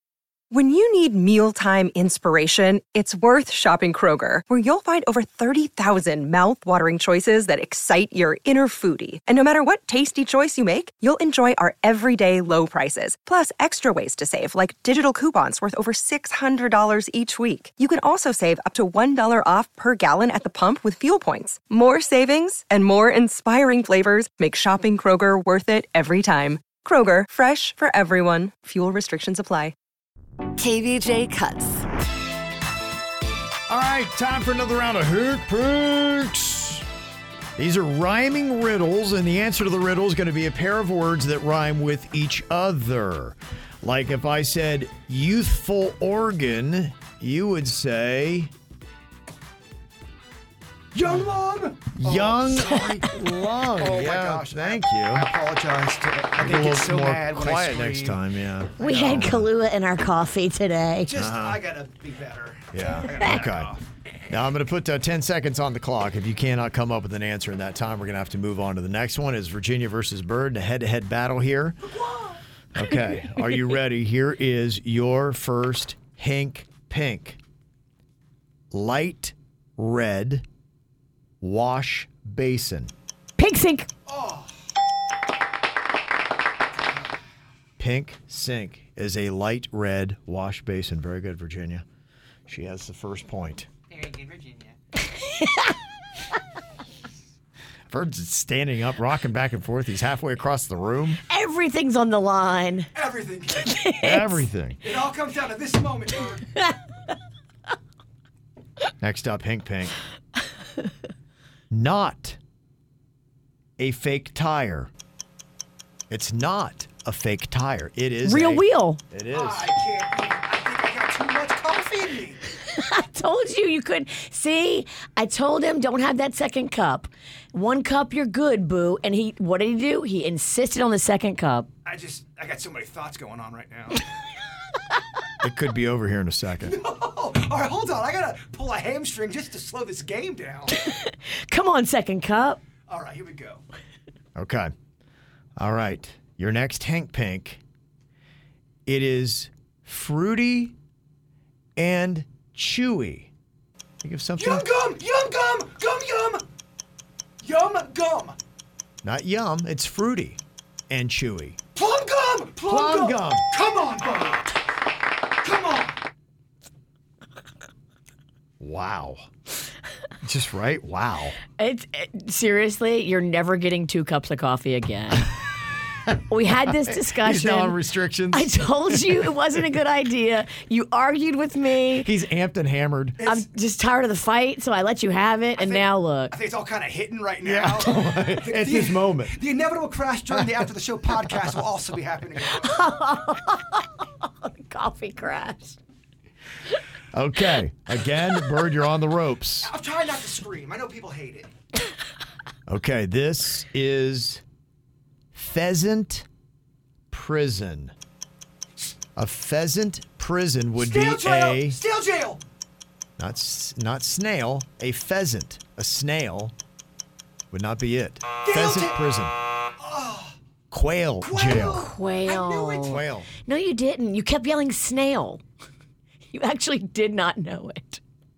When you need mealtime inspiration, it's worth shopping Kroger, where you'll find over 30,000 mouthwatering choices that excite your inner foodie. And no matter what tasty choice you make, you'll enjoy our everyday low prices, plus extra ways to save, like digital coupons worth over $600 each week. You can also save up to $1 off per gallon at the pump with fuel points. More savings and more inspiring flavors make shopping Kroger worth it every time. Kroger, fresh for everyone. Fuel restrictions apply. KVJ cuts. All right, time for another round of Hoot Pooks. These are rhyming riddles, and the answer to the riddle is going to be a pair of words that rhyme with each other. Like if I said youthful organ, you would say Young lung. young Oh lung. my Yeah, gosh! Thank I you. apologize. To, I Be a think little it's so more bad when I quiet next scream. time. Yeah. We had Kahlua in our coffee today. Just I gotta be better. Uh-huh. Yeah. Okay. Now I'm going to put uh, 10 seconds on the clock. If you cannot come up with an answer in that time, we're going to have to move on to the next one. Is Virginia versus Bird a head-to-head battle here? Okay. Are you ready? Here is your first Hank Pink. Light red wash basin. Pink sink. oh, Pink sink is a light red wash basin. Very good, Virginia. She has the first point. Very good, Virginia. Bird's standing up, rocking back and forth. He's halfway across the room. Everything's on the line. Everything. Everything. It all comes down to this moment. Next up, Hink Pink. not a fake tire. It's not a fake tire. It is Real a- wheel. It is. I can't. even- I think I got too much coffee in me. Told you you couldn't. See, I told him don't have that second cup. One cup, you're good, boo. And he, what did he do? He insisted on the second cup. I just. I got so many thoughts going on right now. It could be over here in a second. Oh, all right, hold on. I gotta pull a hamstring just to slow this game down. Come on, second cup. All right, here we go. Okay. All right. Your next Hank Pink. It is fruity and chewy. Think of something. Yum gum. Yum gum. Gum yum. Yum gum. Not yum. It's fruity and chewy. Plum gum. Plum, Plum gum. Come on, buddy. Come on. Wow. Just right. Wow. It's it- seriously, you're never getting two cups of coffee again. we had this He's discussion. now on restrictions. I told you it wasn't a good idea. You argued with me. He's amped and hammered. I'm just tired of the fight, so I let you have it. And now look. I think it's all kind of hitting right now. At this moment. The inevitable crash during the after the show podcast will also be happening. coffee crash. Okay. Again, Bird, you're on the ropes. I'm trying not to scream. I know people hate it. Okay. This is pheasant prison. A pheasant prison would Steel be jail. a Steel jail. not s- not snail, a pheasant. A snail would not be it. Pheasant jail. prison. Quail jail. Quail. I knew it. Quail. No, you didn't. You kept yelling snail. You actually did not know it.